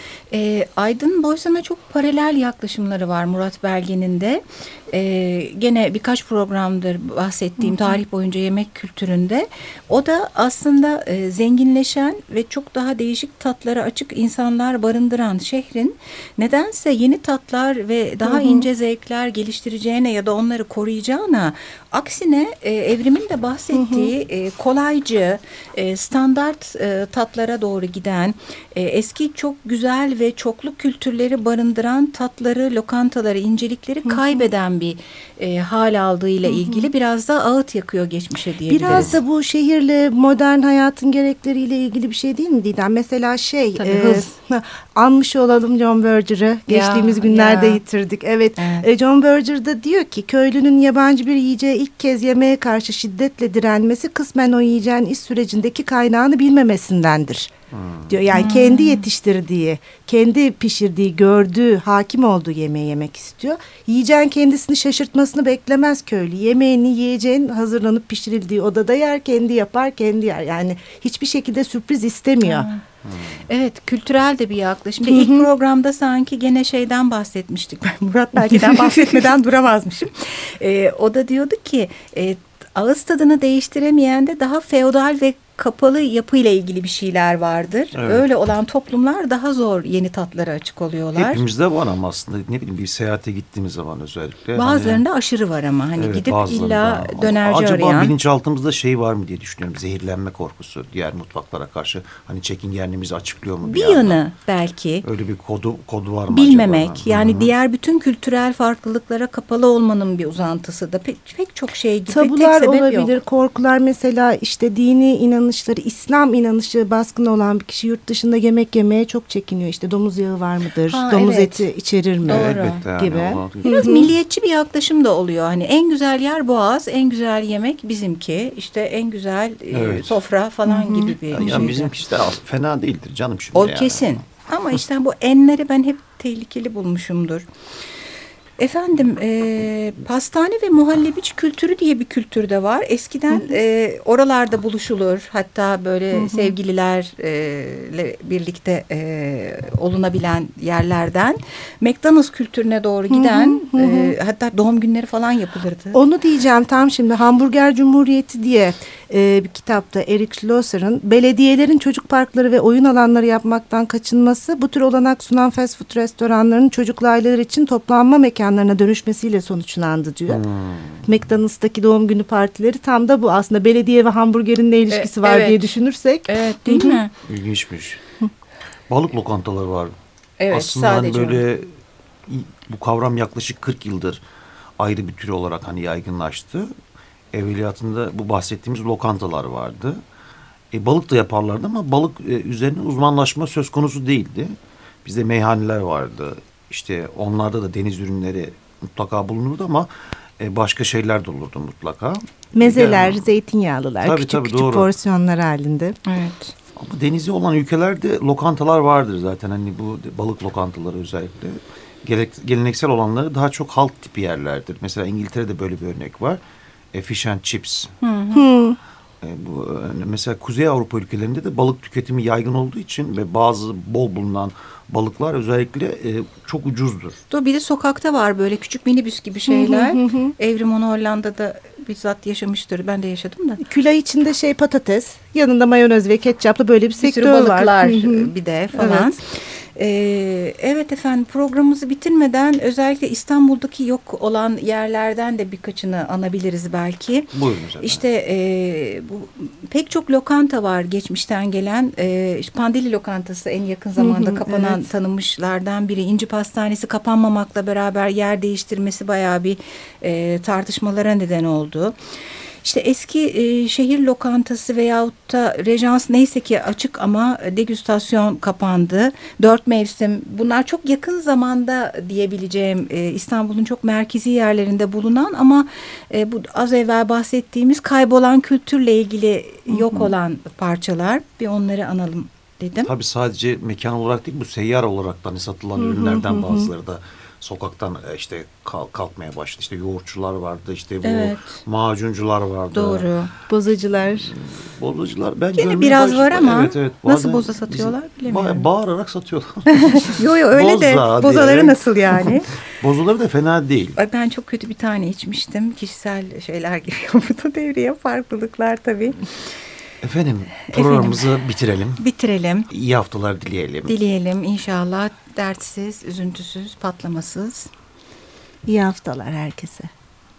E, Aydın Boysan'a çok paralel yaklaşımları var Murat Belge'nin de. E, gene birkaç programdır bahsettiğim hı hı. tarih boyunca yemek kültüründe. O da aslında e, zenginleşen ve çok daha değişik tatlara açık insanlar barındıran şehrin nedense yeni tatlar ve daha hı hı. ince zevkler geliştireceğine ya da onları koruyacağına aksine e, evrimin de bahsettiği hı hı. E, kolaycı e, standart e, tatlara doğru giden e, eski çok güzel ve çoklu kültürleri barındıran tatları, lokantaları, incelikleri kaybeden bir e, hal aldığıyla ilgili biraz da ağıt yakıyor geçmişe diyebiliriz. Biraz da bu şehirle modern hayatın gerekleriyle ilgili bir şey değil mi Didem? Mesela şey Tabii, e, hız. anmış olalım John Berger'ı. Geçtiğimiz ya, günlerde ya. yitirdik. Evet, evet. E, John Berger da diyor ki köylünün yabancı bir yiyeceği ilk kez yemeğe karşı şiddetle direnmesi kısmen o yiyeceğin iş sürecindeki kaynağını bilmemesindendir. Hmm. diyor. Yani hmm. kendi yetiştirdiği, kendi pişirdiği, gördüğü, hakim olduğu yemeği yemek istiyor. Yiyeceğin kendisini şaşırtmasını beklemez köylü. Yemeğini yiyeceğin hazırlanıp pişirildiği odada yer, kendi yapar, kendi yer. Yani hiçbir şekilde sürpriz istemiyor. Hmm. Evet kültürel de bir yaklaşım. Hı hı. İlk programda sanki gene şeyden bahsetmiştik. Ben Murat Belki'den bahsetmeden duramazmışım. Ee, o da diyordu ki e, ağız tadını değiştiremeyen de daha feodal ve kapalı yapıyla ilgili bir şeyler vardır. Evet. Öyle olan toplumlar daha zor yeni tatlara açık oluyorlar. Hepimizde var ama aslında ne bileyim bir seyahate gittiğimiz zaman özellikle. Bazılarında hani, aşırı var ama hani evet, gidip illa dönerci Acaba arayan. Acaba bilinçaltımızda şey var mı diye düşünüyorum. Zehirlenme korkusu diğer mutfaklara karşı. Hani çekingenliğimizi açıklıyor mu? Bir, bir yanı belki. Öyle bir kodu, kodu var mı Bilmemek acaba? yani Hı-hı. diğer bütün kültürel farklılıklara kapalı olmanın bir uzantısı da pek, pek çok şey gibi. Tabular tek sebep olabilir, yok. korkular mesela işte dini inanışları, İslam inanışı baskın olan bir kişi yurt dışında yemek yemeye çok çekiniyor. İşte domuz yağı var mıdır? Ha, domuz evet. eti içerir mi? Doğru. gibi. Yani, Biraz milliyetçi bir yaklaşım da oluyor. Hani en güzel yer Boğaz, en güzel yemek bizimki. İşte en güzel e, evet. sofra falan Hı-hı. gibi bir yani şeydi. Bizimki de fena değildir canım şimdi. O yani. kesin. Ama işte bu enleri ben hep tehlikeli bulmuşumdur. Efendim e, pastane ve muhallebici kültürü diye bir kültür de var. Eskiden e, oralarda buluşulur. Hatta böyle hı hı. sevgililerle birlikte e, olunabilen yerlerden McDonald's kültürüne doğru giden hı hı hı. E, hatta doğum günleri falan yapılırdı. Onu diyeceğim tam şimdi Hamburger Cumhuriyeti diye e, bir kitapta Eric Schlosser'ın belediyelerin çocuk parkları ve oyun alanları yapmaktan kaçınması bu tür olanak sunan fast food restoranlarının çocuklu aileler için toplanma mekanlarına dönüşmesiyle sonuçlandı diyor. Hmm. McDonald's'taki doğum günü partileri tam da bu aslında belediye ve hamburgerin ne ilişkisi e, var evet. diye düşünürsek. Evet değil mi? İlginçmiş. Balık lokantaları var. Evet Aslında hani sadece böyle bu kavram yaklaşık 40 yıldır ayrı bir tür olarak hani yaygınlaştı evveliyatında bu bahsettiğimiz lokantalar vardı. E, balık da yaparlardı ama balık e, üzerine uzmanlaşma söz konusu değildi. Bizde meyhaneler vardı. İşte onlarda da deniz ürünleri mutlaka bulunurdu ama e, başka şeyler de olurdu mutlaka. Mezeler, yani, zeytinyağlılar, tabii, küçük tabii, küçük doğru. porsiyonlar halinde. Evet. Ama denizi olan ülkelerde lokantalar vardır zaten. Hani bu balık lokantaları özellikle. Geleneksel olanları daha çok halk tipi yerlerdir. Mesela İngiltere'de böyle bir örnek var e, fish and chips. Hı hı. E, bu, e, mesela Kuzey Avrupa ülkelerinde de balık tüketimi yaygın olduğu için ve bazı bol bulunan balıklar özellikle e, çok ucuzdur. Dur bir de sokakta var böyle küçük minibüs gibi şeyler. Hı hı hı. Evrim onu Hollanda'da bizzat yaşamıştır. Ben de yaşadım da. Külah içinde şey patates, yanında mayonez ve ketçaplı böyle bir, bir sektör var. Bir sürü balıklar var. bir de falan. Evet. Ee, evet efendim programımızı bitirmeden özellikle İstanbul'daki yok olan yerlerden de birkaçını anabiliriz belki. Buyurun efendim. İşte e, bu pek çok lokanta var geçmişten gelen. E, işte Pandeli lokantası en yakın zamanda kapanan evet. tanınmışlardan biri. İnci Pastanesi kapanmamakla beraber yer değiştirmesi bayağı bir e, tartışmalara neden oldu. İşte eski e, şehir lokantası veyahut da rejans neyse ki açık ama degüstasyon kapandı. Dört mevsim bunlar çok yakın zamanda diyebileceğim e, İstanbul'un çok merkezi yerlerinde bulunan ama e, bu az evvel bahsettiğimiz kaybolan kültürle ilgili yok olan parçalar. Bir onları analım dedim. Tabii sadece mekan olarak değil bu seyyar olarak da hani satılan ürünlerden bazıları da sokaktan e, işte kalkmaya başladı. İşte yoğurtçular vardı, işte bu evet. macuncular vardı. Doğru. Bozacılar. Bozacılar ben Yine biraz var ama evet, evet, nasıl boza satıyorlar bilemiyorum. Bağırarak satıyorlar. yo yo öyle Boza de. Bozaları diye. nasıl yani? Bozaları da fena değil. Ay, ben çok kötü bir tane içmiştim. Kişisel şeyler giriyor burada devreye farklılıklar tabii. Efendim programımızı Efendim, bitirelim. Bitirelim. İyi haftalar dileyelim. Dileyelim inşallah dertsiz, üzüntüsüz, patlamasız. İyi haftalar herkese.